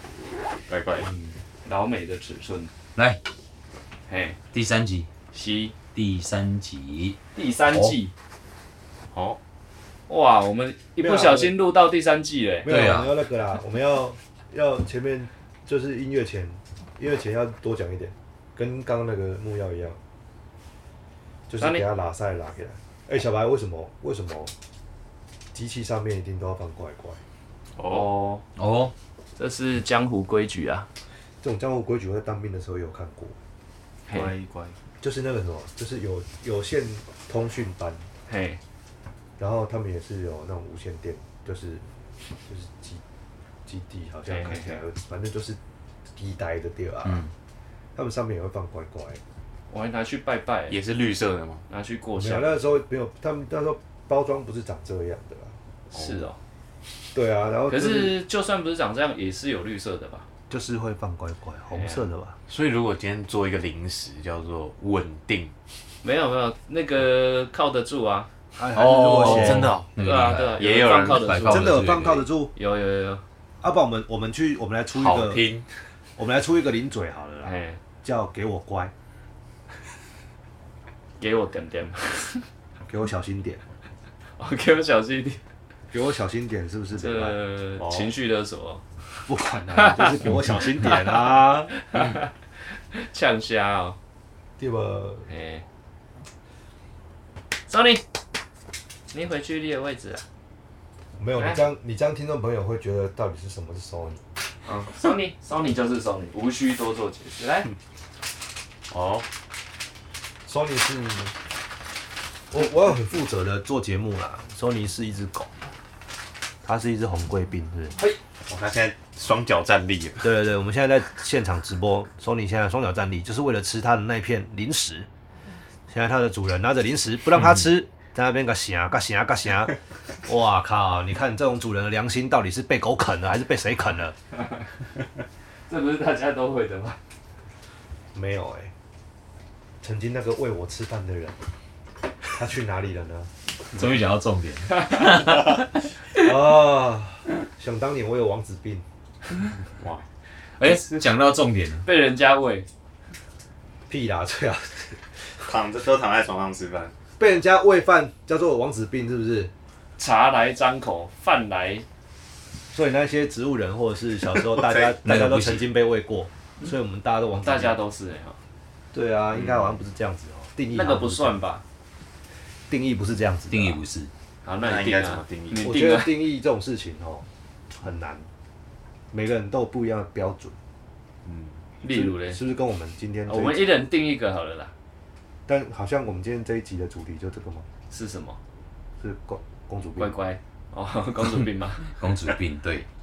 怪怪的。老美的尺寸，来嘿，第三集，西第三集，第三季，哦，哇，我们一不小心录到第三季嘞，没有，对啊我们要那个啦，我们要要前面就是音乐前，音乐前要多讲一点，跟刚刚那个木曜一样，就是那你给他拉塞拉起来。哎、小白，为什么为什么机器上面一定都要放乖乖？哦，哦，哦，这是江湖规矩啊，这种江湖规矩，我在当兵的时候有看过，嘿，乖，就是那个什么，就是有有线通讯班，嘿，然后他们也是有那种无线电，就是就是基基地，好像嘿看起来，反正就是地带的地儿啊。嗯他们上面也会放乖乖。我还拿去拜拜，也是绿色的吗？拿去过没有，香，那时候没有，他们那时候包装不是长这样的啦。是哦，对啊，然后、可就是就算不是长这样，也是有绿色的吧？就是会放乖乖，啊红色的吧？所以如果今天做一个零食叫做稳定，没有没有，那个靠得住啊，哎还还是哦弱些真的哦，那对个啊厉害对啊，也有人人靠得摆住放，真的有放靠得住。有有有有，阿宝，不然我们我们去，我们来出一好个，拼，我们来出一个零嘴好了啦，嘿，叫给我乖，给我点点， 给我小心点，我给我小心一点，给我小心点，是不是？这北个哦情绪勒索哦，兰不管啦、就是给我小心点 啊，呛虾哦，对吧？嘿，Sony，你回去你的位置啊，没有，你这样你这样，听众朋友会觉得到底是什么是 Sony？嗯，Sony，Sony 就是 Sony，无需多做解释，来，哦， Sony 是，我我要很负责的做节目啦。Sony 是一只狗，它是一只红贵宾，是不是？哦它现在双脚站立了，对对对，我们现在在现场直播，Sony 现在双脚站立，就是为了吃它的那片零食。现在它的主人拿着零食不让它啊吃，在那边嘎响嘎响嘎响，哇靠！你看这种主人的良心到底是被狗啃了还是被谁啃了？这不是大家都会的吗？没有哎、曾经那个喂我吃饭的 人，他去哪里了呢？终于讲到重点，啊，想当年我有王子病。哇，哎，讲到重点了，被人家喂，屁啦， 对啊，躺着都躺在床上吃饭，被人家喂饭叫做王子病，是不是？茶来张口，饭来所以那些植物人或者是小时 候大家我大那家个都不行曾经被喂过，所以我们大家都王子病大家都是哎、欸哦对啊，应该好像不是这样子哦、定义那好个像不是这样，算吧？定义不是这样子的啊，定义不是，好，那那应你定该怎啊么，定义？你我觉定得啊，定义这种事情哦、很难，每个人都有不一样的标准，嗯，例如嘞，是不是跟我们今天啊这我们一一集？人定一个好了啦，但好像我们今天这一集的主题就这个吗？是什么？是公公主病乖。乖哦， 公主病吗？公主病， 对，